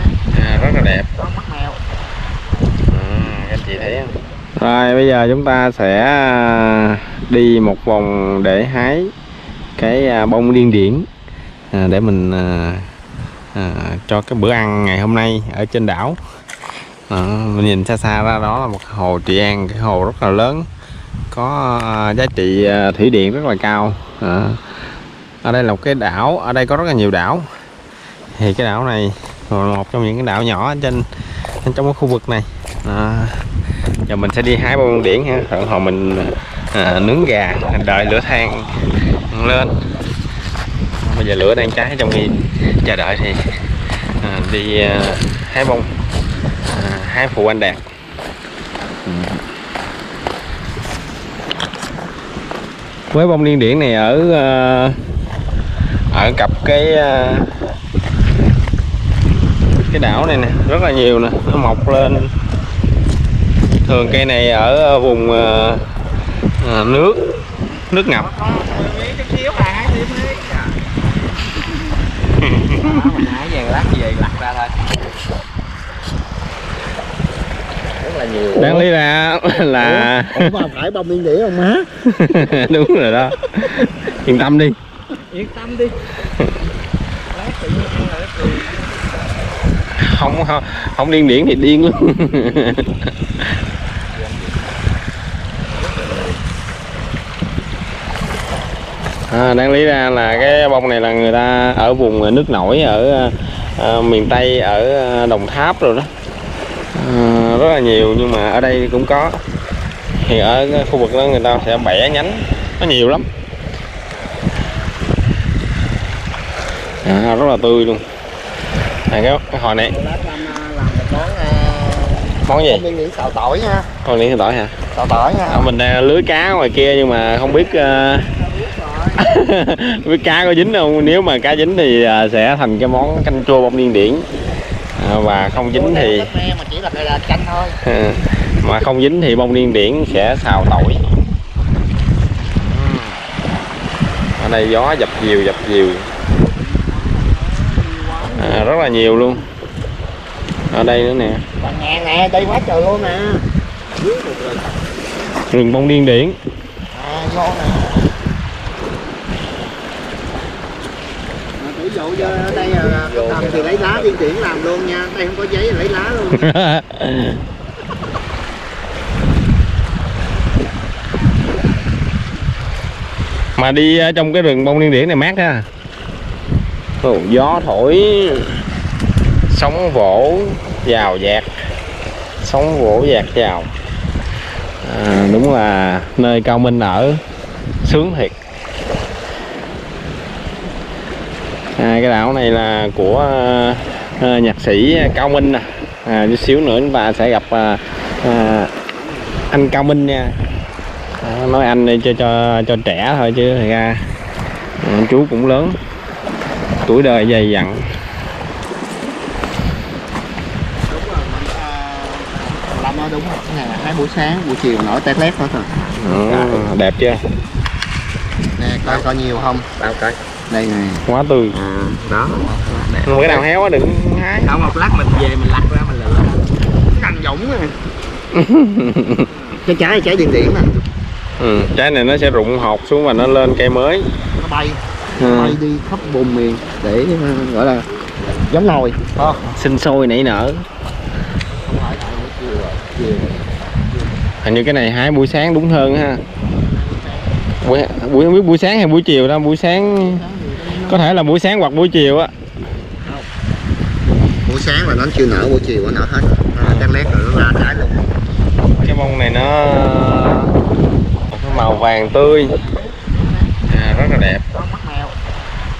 À, rất là đẹp. Ừ, các chị thấy rồi bây giờ chúng ta sẽ à, đi một vòng để hái cái à, bông điên điển à, để mình à, à, cho cái bữa ăn ngày hôm nay ở trên đảo. À, mình nhìn xa xa ra đó là một hồ trị an cái hồ rất là lớn có à, giá trị à, thủy điện rất là cao. À, ở đây là một cái đảo ở đây có rất là nhiều đảo. Thì cái đảo này là một trong những cái đảo nhỏ trên trong cái khu vực này. À, giờ mình sẽ đi hái bông điển ha. Rồi hồi mình à, nướng gà đợi lửa than lên. Bây giờ lửa đang cháy trong khi chờ đợi thì à, đi à, hái bông à, hái phụ anh đạt. Ừ. với bông điên điển này ở ở cặp cái cái đảo này nè rất là nhiều nè nó mọc lên thường cây này ở vùng à, nước nước ngập nãy lát về lặt ra thôi rất là nhiều. Đáng lý ra là Ủa? Mà phải bông điên đĩa không má? Đúng rồi đó. Yên tâm đi. Yên tâm đi. Không không, không điên điển thì điên luôn. À, đáng lý ra là cái bông này là người ta ở vùng nước nổi ở à, miền tây ở à, đồng tháp rồi đó. À, rất là nhiều nhưng mà ở đây cũng có. Thì ở khu vực đó người ta sẽ bẻ nhánh nó nhiều lắm. À, rất là tươi luôn. À, cái, cái hồi này. Món à, gì đĩa xào tỏi nha. Con điển tỏi hả? Xào tỏi nha. À, mình đang lưới cá ngoài kia nhưng mà không biết uh, biết cá có dính không. Nếu mà cá dính thì à, sẽ thành cái món canh chua bông điên điển. à, và không dính thì me mà không dính thì bông điên điển sẽ xào tỏi. Ở đây gió dập dìu dập dìu. À, rất là nhiều luôn. Ở đây nữa nè. Ngàn nè đây quá trời luôn nè rừng bông điên điển. À ngon nè Mà Ví dụ cho ở đây là cầm thì lấy lá điên điển làm luôn nha. Đây không có giấy là lấy lá luôn. Mà đi ở trong cái rừng bông điên điển này mát ha Ồ, gió thổi. Sóng vỗ vào dạt. Sóng vỗ dạt vào. À, đúng là nơi cao minh ở. Sướng thiệt à, cái đảo này là của à, nhạc sĩ cao minh nè. À, chút xíu nữa chúng ta sẽ gặp à, à, anh cao minh nha. À, nói anh đi cho cho cho trẻ thôi chứ thật ra à, chú cũng lớn tuổi đời dày dặn. Nói đúng rồi là hai buổi sáng buổi chiều nổi tét lét thôi. Thôi à, đẹp chưa? Nè coi coi nhiều không? Bao coi đây nè quá tươi. À, đó. Mà cái nào héo á đừng hái. Không một lát mình về mình lặt ra mình lựa. Cành dũng nè cái trái trái điên điển nè ừ, trái này nó sẽ rụng hột xuống và nó lên cây mới. Nó bay. Ừ. bay đi khắp vùng miền để uh, gọi là giống nồi. Không sinh sôi nảy nở. Hình như cái này hái buổi sáng đúng hơn ha buổi buổi không biết buổi sáng hay buổi chiều đâu buổi sáng có thể là buổi sáng hoặc buổi chiều á. Buổi sáng là nó chưa nở buổi chiều nó nở hết nó tét lét rồi nó ra trái luôn. Cái bông này nó nó màu vàng tươi. À, rất là đẹp.